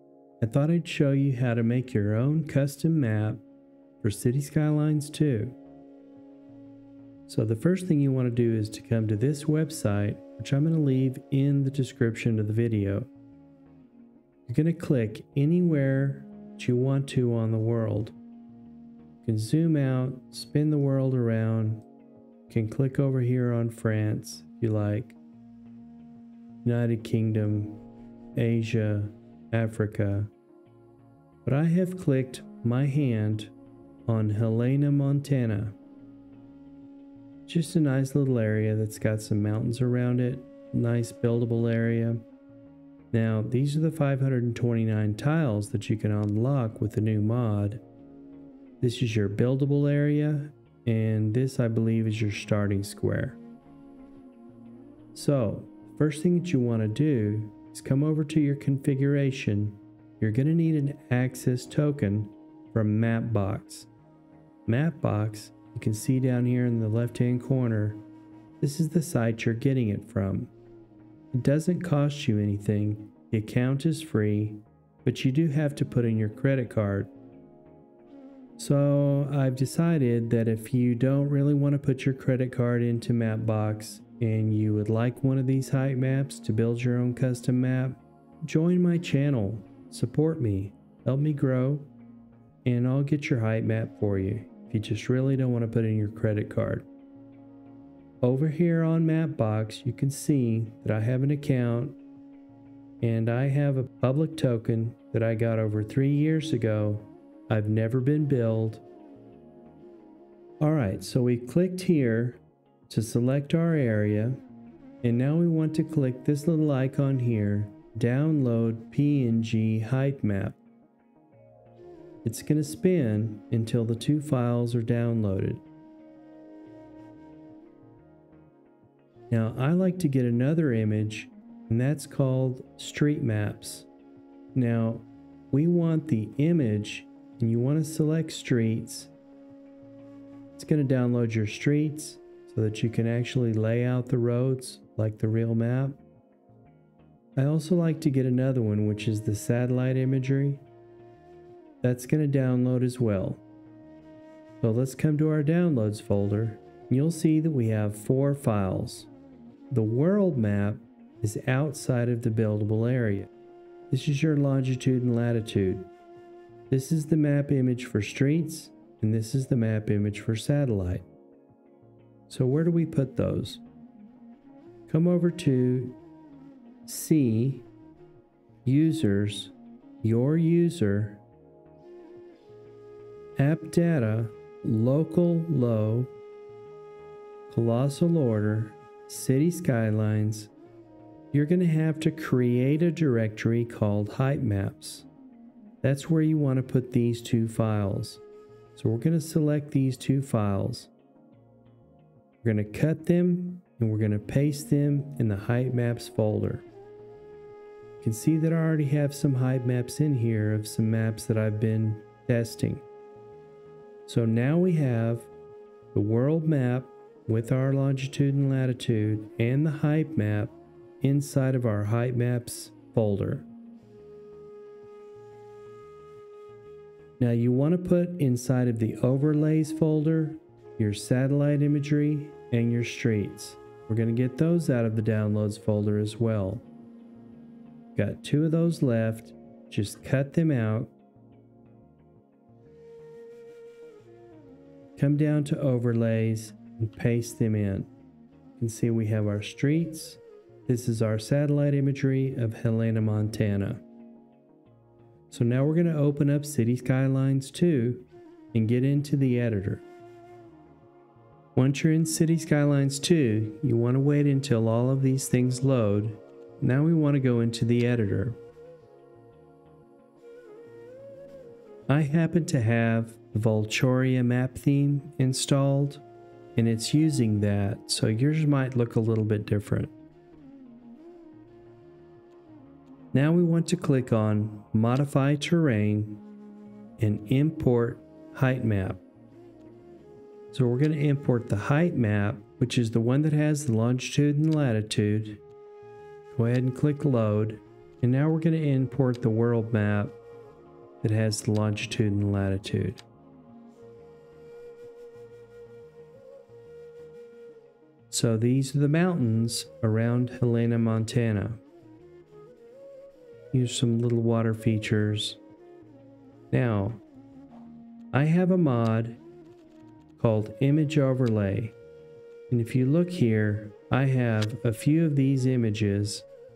I thought I'd show you how to make your own custom map for City Skylines 2. So the first thing you want to do is to come to this website, which I'm going to leave in the description of the video. You're going to click anywhere that you want to on the world. You can zoom out, spin the world around, you can click over here on France if you like. United Kingdom, Asia, Africa. But I have clicked my hand on Helena, Montana. Just a nice little area that's got some mountains around it, nice buildable area. Now, these are the 529 tiles that you can unlock with the new mod. This is your buildable area, and this I believe is your starting square. So, First thing that you want to do is come over to your configuration. You're going to need an access token from Mapbox. Mapbox, you can see down here in the left hand corner, this is the site you're getting it from. It doesn't cost you anything, the account is free, but you do have to put in your credit card. So I've decided that if you don't really want to put your credit card into Mapbox, and you would like one of these height maps to build your own custom map, join my channel, support me, help me grow, and I'll get your height map for you if you just really don't want to put in your credit card. Over here on Mapbox, you can see that I have an account and I have a public token that I got over three years ago. I've never been billed. All right, so we clicked here to select our area and now we want to click this little icon here download PNG height map. It's going to spin until the two files are downloaded. Now I like to get another image and that's called street maps. Now we want the image and you want to select streets. It's going to download your streets so that you can actually lay out the roads like the real map. I also like to get another one, which is the satellite imagery. That's going to download as well. So let's come to our downloads folder. You'll see that we have four files. The world map is outside of the buildable area. This is your longitude and latitude. This is the map image for streets, and this is the map image for satellite. So where do we put those? Come over to C, users, your user, app data, local low, colossal order, city skylines. You're going to have to create a directory called height maps. That's where you want to put these two files. So we're going to select these two files. We're going to cut them and we're going to paste them in the height maps folder. You can see that I already have some height maps in here of some maps that I've been testing. So now we have the world map with our longitude and latitude and the height map inside of our height maps folder. Now you want to put inside of the overlays folder your satellite imagery and your streets. We're going to get those out of the downloads folder as well. Got two of those left. Just cut them out. Come down to overlays and paste them in. You can see we have our streets. This is our satellite imagery of Helena, Montana. So now we're going to open up City Skylines 2 and get into the editor. Once you're in City Skylines 2, you want to wait until all of these things load. Now we want to go into the editor. I happen to have the Volturia map theme installed and it's using that, so yours might look a little bit different. Now we want to click on Modify Terrain and Import Height Map. So we're going to import the height map, which is the one that has the longitude and latitude. Go ahead and click load. And now we're going to import the world map that has the longitude and latitude. So these are the mountains around Helena, Montana. Here's some little water features. Now, I have a mod called Image Overlay. And if you look here, I have a few of these images.